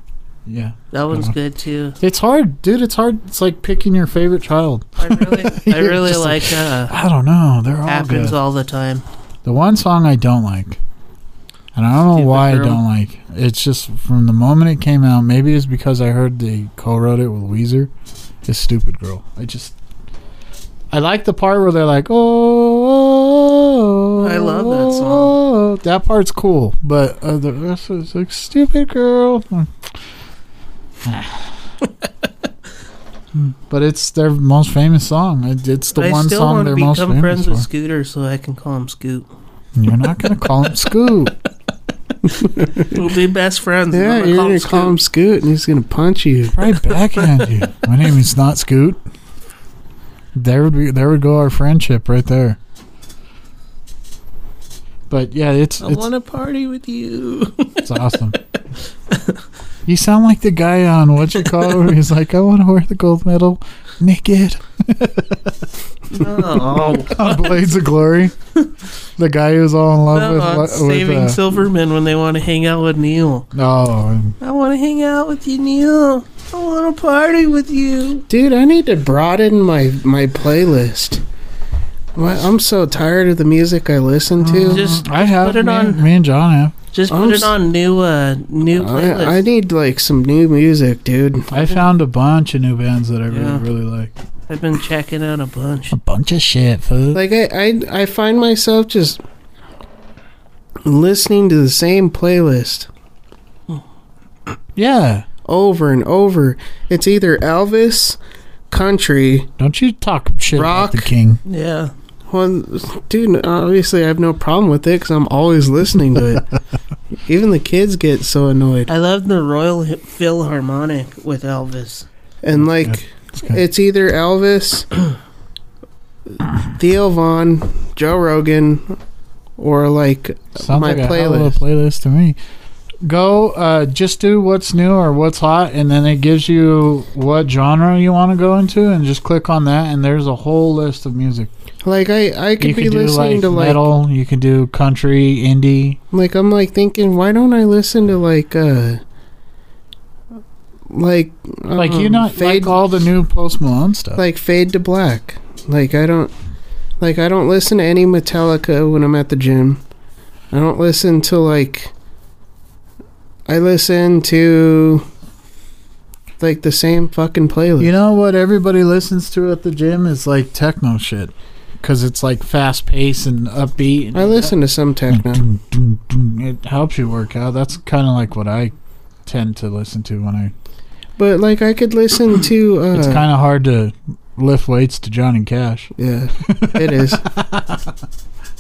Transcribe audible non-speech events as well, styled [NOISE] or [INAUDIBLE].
Yeah, That one's one. good too. it's hard, dude. It's hard. It's like picking your favorite child. I really, [LAUGHS] I really Just like uh, I don't know. They're all happens good. all the time. The one song I don't like, and I don't know Stupid why Girl. I don't like. It's just from the moment it came out. Maybe it's because I heard they co-wrote it with Weezer. It's "Stupid Girl." I just, I like the part where they're like, "Oh." I love that song. song. That part's cool, but uh, the rest is like "Stupid Girl." Hmm. [LAUGHS] but it's their most famous song. It- It's the I one still song want to they're most become famous friends for. with Scooter so I can call him Scoot. You're not gonna call [LAUGHS] him Scoop. We'll be best friends. and Yeah, I'm gonna you're call him gonna call him Scoot, and he's gonna punch you. [LAUGHS] right back at you. My name is not Scoot. There would be there would go our friendship right there. But yeah, it's Scoot. I it's, want to party [LAUGHS] with you. it's awesome. You sound like the guy on what you call it, where he's like, I want to wear the gold medal naked oh, [LAUGHS] on Blades of Glory. The guy who's all in love no, I'm with, with Uh-huh. saving uh, Silverman when they want to hang out with Neil. oh, and I want to hang out with you, Neil. I want to party with you. Dude, I need to broaden my my playlist. My, I'm so tired of the music I listen to. Just I have. put it me, on- Me and John have. just I'm put s- it on new uh new Oh, playlist. I, I need like some new music, dude. I found a bunch of new bands that I Yeah. really, really like. I've been checking out a bunch. bunch of shit, food. Like I, I, I find myself just listening to the same playlist Yeah. over and over. It's either Elvis, country. Don't you talk shit Rock. about the king. Yeah. Well, dude, obviously I have no problem with it because I'm always listening to [LAUGHS] it. Even the kids get so annoyed. I love the Royal Hi- Philharmonic with Elvis. And like, good. it's either [COUGHS] Elvis, Theo Vaughn, Joe Rogan, or like Sounds my like a hell of a playlist. playlist to me. Go, uh, just do what's new or what's hot, and then it gives you what genre you want to go into, and just click on that, and there's a whole list of music. Like I, I could You be can do listening like to like metal, you can do country, indie. Like I'm like thinking, why don't I listen to like uh like Like you um, not fade like all the new Post Malone stuff. like fade to black. Like I don't like I don't listen to any Metallica when I'm at the gym. I don't listen to like I listen to like the same fucking playlist. You know what everybody listens to at the gym is like techno shit, because it's like fast paced and upbeat. And I listen to some techno. Dun, dun, dun. It helps you work out. That's kind of like what I tend to listen to when I. But like I could listen to uh It's kind of hard to lift weights to Johnny Cash. Yeah, it is.